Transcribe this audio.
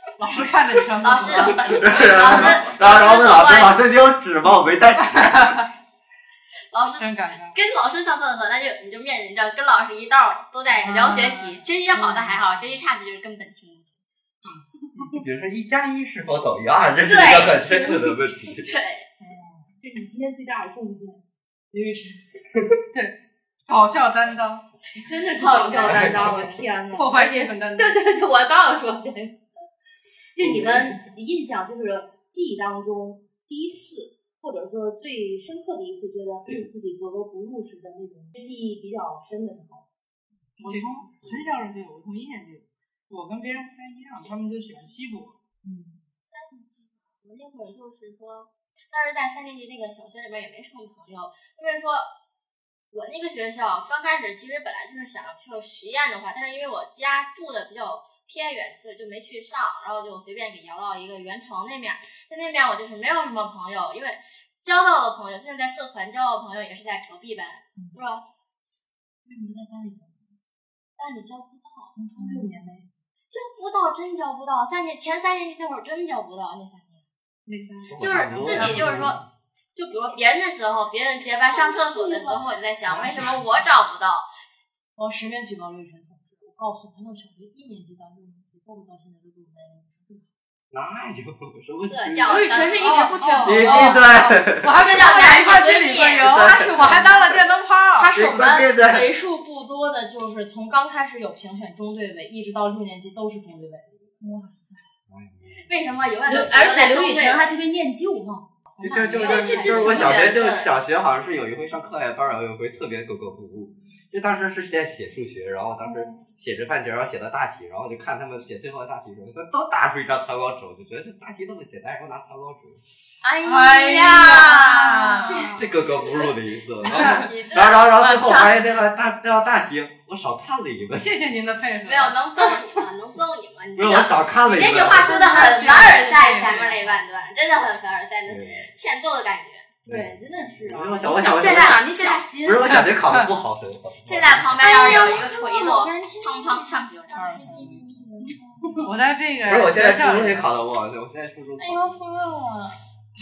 老师看着你上啊老厕 师，所，然后然后然后问老师，老师你有纸吗？我没带。老师真尴尬。跟老师上厕所，那就你就面临着跟老师一道儿都在聊学习，学习好的还好，学习差的就是根本听不懂。比如说一加一是否等于二，这是一个很深刻的问题。对，这是你今天最大的贡献。于是，哦搞笑担当，真的是搞笑担当，我天哪！破坏气氛担当对。对对，我刚要说这个，就你们印象就是记忆当中第一次，或者说最深刻的一次，觉得嗯自己格格不入时的那种记忆比较深的时候。我从很小时候就有，我从一年级，我跟别人不太一样，他们就喜欢欺负我。嗯，三年级，我那会儿就是说，当时在三年级那个小学里边也没什么朋友，就是说我那个学校刚开始其实本来就是想要去实验的话，但是因为我家住的比较偏远，所以就没去上，然后就随便给摇到一个袁城那面儿，在那边儿我就是没有什么朋友，因为交到的朋友，现在在社团交到的朋友也是在隔壁班，是吧？为什么在班里呢？但是你交不到。你从六年嗯内，交不到，真交不到。三年前三年级那会儿真交不到，那三年那三年就是自己就是说，就比如说别人的时候，别人结伴上厕所的时候，我就在想，为什么我找不到？我十年举报了一群同事，我告诉他们，小学一年级到六年级，包括到现在都跟我们班一样。那有什么区这别？叫哦刘雨辰是一直不缺你闭德，嘴！哦我还跟小白一块去理过油，他是我还当了电灯泡。他是我们对对班对为数不多的，就是从刚开始有评选中队委，一直到六年级都是中队委。哇塞！为什么永远都刘而且刘雨辰还特别念旧哈，就就就就就是我小学就小学好像是有一回上课外班，然后有一回特别格格不入。就当时是先写数学，然后当时写着半截，然后写到大题，然后就看他们写最后的大题的时候，他都答出一张草稿纸，我就觉得这大题那么简单，然后拿草稿纸，哎呀，啊这格格不入的一次。 然后你知然后道然后然后最后发现那道大那道大题我少看了一个，谢谢您的配合。没有能揍你吗？能揍你吗？你不这是个我少看了你一这个。句话说的很凡尔赛，前面那一半段真的很凡尔赛，对欠揍的感觉。对，真的是啊。我小我小现在你小心不是我小学考的不好分。现在旁边要是有一个锤子，我砰砰上去就这儿。我在这个不是我现在学校初中也里，考的不好分，我现在初中哎考得不好哎疯了！